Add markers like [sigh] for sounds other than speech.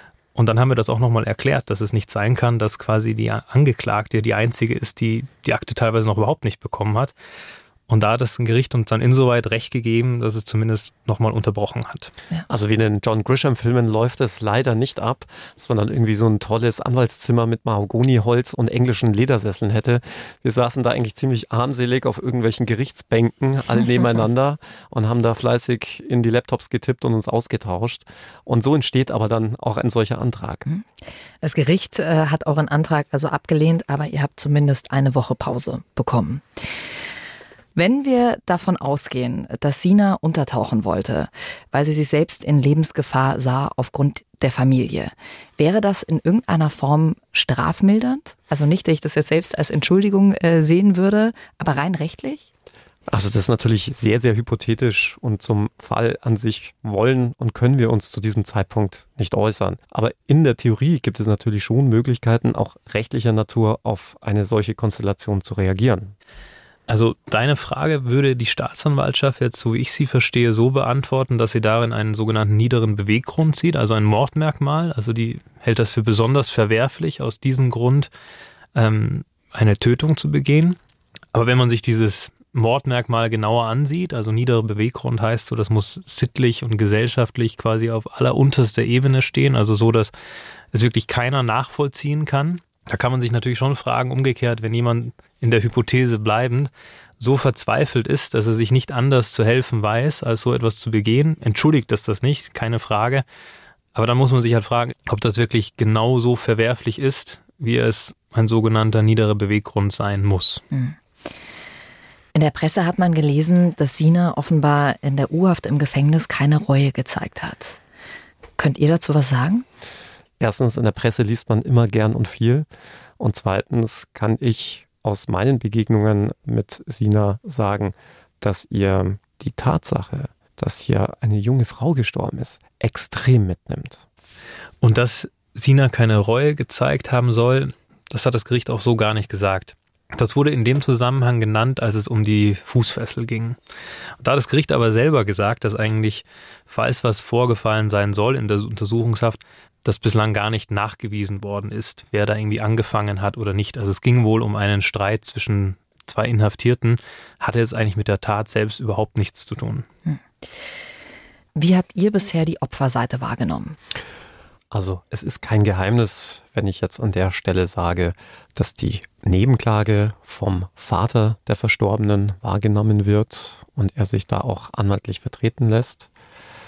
Und dann haben wir das auch nochmal erklärt, dass es nicht sein kann, dass quasi die Angeklagte die einzige ist, die die Akte teilweise noch überhaupt nicht bekommen hat. Und da hat das Gericht uns dann insoweit recht gegeben, dass es zumindest nochmal unterbrochen hat. Ja. Also wie in den John Grisham-Filmen läuft es leider nicht ab, dass man dann irgendwie so ein tolles Anwaltszimmer mit Mahagoniholz und englischen Ledersesseln hätte. Wir saßen da eigentlich ziemlich armselig auf irgendwelchen Gerichtsbänken, [laughs] alle nebeneinander und haben da fleißig in die Laptops getippt und uns ausgetauscht. Und so entsteht aber dann auch ein solcher Antrag. Mhm. Das Gericht äh, hat euren Antrag also abgelehnt, aber ihr habt zumindest eine Woche Pause bekommen. Wenn wir davon ausgehen, dass Sina untertauchen wollte, weil sie sich selbst in Lebensgefahr sah aufgrund der Familie, wäre das in irgendeiner Form strafmildernd? Also nicht, dass ich das jetzt selbst als Entschuldigung äh, sehen würde, aber rein rechtlich? Also das ist natürlich sehr, sehr hypothetisch und zum Fall an sich wollen und können wir uns zu diesem Zeitpunkt nicht äußern. Aber in der Theorie gibt es natürlich schon Möglichkeiten, auch rechtlicher Natur auf eine solche Konstellation zu reagieren. Also deine Frage würde die Staatsanwaltschaft jetzt, so wie ich sie verstehe, so beantworten, dass sie darin einen sogenannten niederen Beweggrund sieht, also ein Mordmerkmal. Also die hält das für besonders verwerflich, aus diesem Grund ähm, eine Tötung zu begehen. Aber wenn man sich dieses Mordmerkmal genauer ansieht, also niedere Beweggrund heißt so, das muss sittlich und gesellschaftlich quasi auf allerunterster Ebene stehen, also so, dass es wirklich keiner nachvollziehen kann. Da kann man sich natürlich schon fragen, umgekehrt, wenn jemand in der Hypothese bleibend so verzweifelt ist, dass er sich nicht anders zu helfen weiß, als so etwas zu begehen, entschuldigt das das nicht, keine Frage. Aber dann muss man sich halt fragen, ob das wirklich genau so verwerflich ist, wie es ein sogenannter niederer Beweggrund sein muss. Hm. In der Presse hat man gelesen, dass Sina offenbar in der U-Haft im Gefängnis keine Reue gezeigt hat. Könnt ihr dazu was sagen? Erstens, in der Presse liest man immer gern und viel. Und zweitens kann ich aus meinen Begegnungen mit Sina sagen, dass ihr die Tatsache, dass hier eine junge Frau gestorben ist, extrem mitnimmt. Und dass Sina keine Reue gezeigt haben soll, das hat das Gericht auch so gar nicht gesagt. Das wurde in dem Zusammenhang genannt, als es um die Fußfessel ging. Da hat das Gericht aber selber gesagt, dass eigentlich, falls was vorgefallen sein soll in der Untersuchungshaft, das bislang gar nicht nachgewiesen worden ist, wer da irgendwie angefangen hat oder nicht. Also es ging wohl um einen Streit zwischen zwei Inhaftierten, hatte jetzt eigentlich mit der Tat selbst überhaupt nichts zu tun. Hm. Wie habt ihr bisher die Opferseite wahrgenommen? Also es ist kein Geheimnis, wenn ich jetzt an der Stelle sage, dass die Nebenklage vom Vater der Verstorbenen wahrgenommen wird und er sich da auch anwaltlich vertreten lässt.